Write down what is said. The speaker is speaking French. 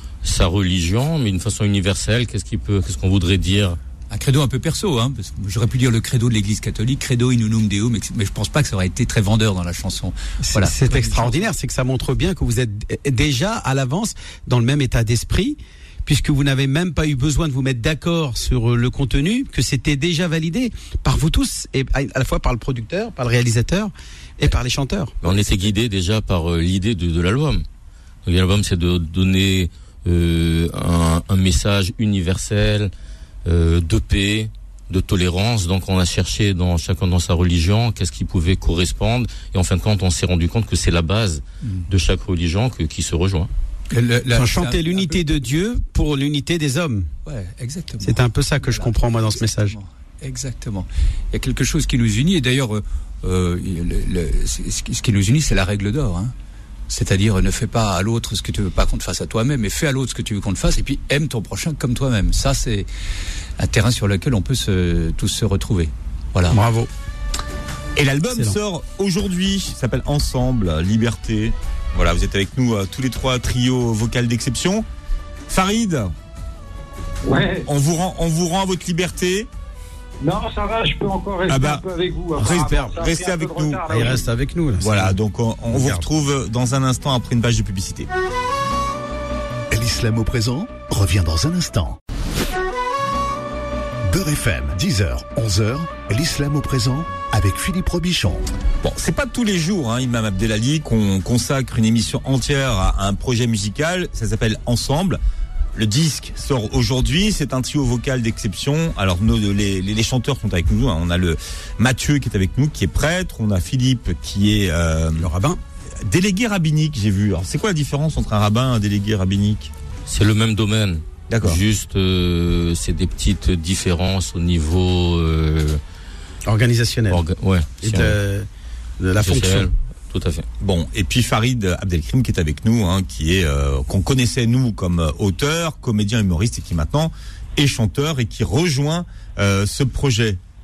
sa religion, mais d'une façon universelle. Qu'est-ce qui peut, qu'est-ce qu'on voudrait dire? Un credo un peu perso, hein, parce que j'aurais pu dire le credo de l'Église catholique, credo in unum deum, mais, mais je pense pas que ça aurait été très vendeur dans la chanson. Voilà. C'est extraordinaire, c'est que ça montre bien que vous êtes déjà à l'avance dans le même état d'esprit, puisque vous n'avez même pas eu besoin de vous mettre d'accord sur le contenu, que c'était déjà validé par vous tous, et à la fois par le producteur, par le réalisateur et par les chanteurs. On était guidé déjà par euh, l'idée de, de l'album. L'album, c'est de donner euh, un, un, message universel euh, de paix, de tolérance. Donc, on a cherché dans chacun dans sa religion qu'est-ce qui pouvait correspondre. Et en fin de compte, on s'est rendu compte que c'est la base de chaque religion que, qui se rejoint. Le, la, chanter l'unité de Dieu pour l'unité des hommes. Ouais, exactement. C'est un peu ça que je comprends moi dans ce message. Exactement. Il y a quelque chose qui nous unit et d'ailleurs, euh, le, ce qui nous unit, c'est la règle d'or. Hein. C'est-à-dire, ne fais pas à l'autre ce que tu veux pas qu'on te fasse à toi-même, mais fais à l'autre ce que tu veux qu'on te fasse, et puis aime ton prochain comme toi-même. Ça, c'est un terrain sur lequel on peut se, tous se retrouver. Voilà. Bravo. Et l'album sort aujourd'hui. Il s'appelle Ensemble, Liberté. Voilà, vous êtes avec nous euh, tous les trois trio vocal d'exception. Farid. Ouais. On vous rend, on vous rend à votre liberté. Non, ça va, je peux encore rester Ah bah, un peu avec vous. restez- apparemment. Ça a restez peu avec nous. retard, là, Il oui. reste avec nous. Là. Voilà, donc on, on vous retrouve dans un instant après une page de publicité. L'islam au présent revient dans un instant. Beurre FM, 10h, 11h, l'islam au présent avec Philippe Robichon. Bon, c'est pas tous les jours, hein, Imam Abdelali, qu'on consacre une émission entière à un projet musical. Ça s'appelle Ensemble. Le disque sort aujourd'hui. C'est un trio vocal d'exception. Alors, nos, les, les, les chanteurs sont avec nous. hein. On a le Mathieu qui est avec nous, qui est prêtre. On a Philippe qui est euh, Le rabbin. délégué rabbinique. J'ai vu. Alors, c'est quoi la différence entre un rabbin et un délégué rabbinique? C'est le même domaine. D'accord. Juste, euh, c'est des petites différences au niveau, euh, Organisationnel. orga- ouais, Et si de, de la on- fonction. Tout à fait. Bon, et puis Farid Abdelkrim qui est avec nous, hein, qui est euh, qu'on connaissait nous comme euh, auteur, comédien, humoriste et qui maintenant est chanteur et qui rejoint euh, ce projet.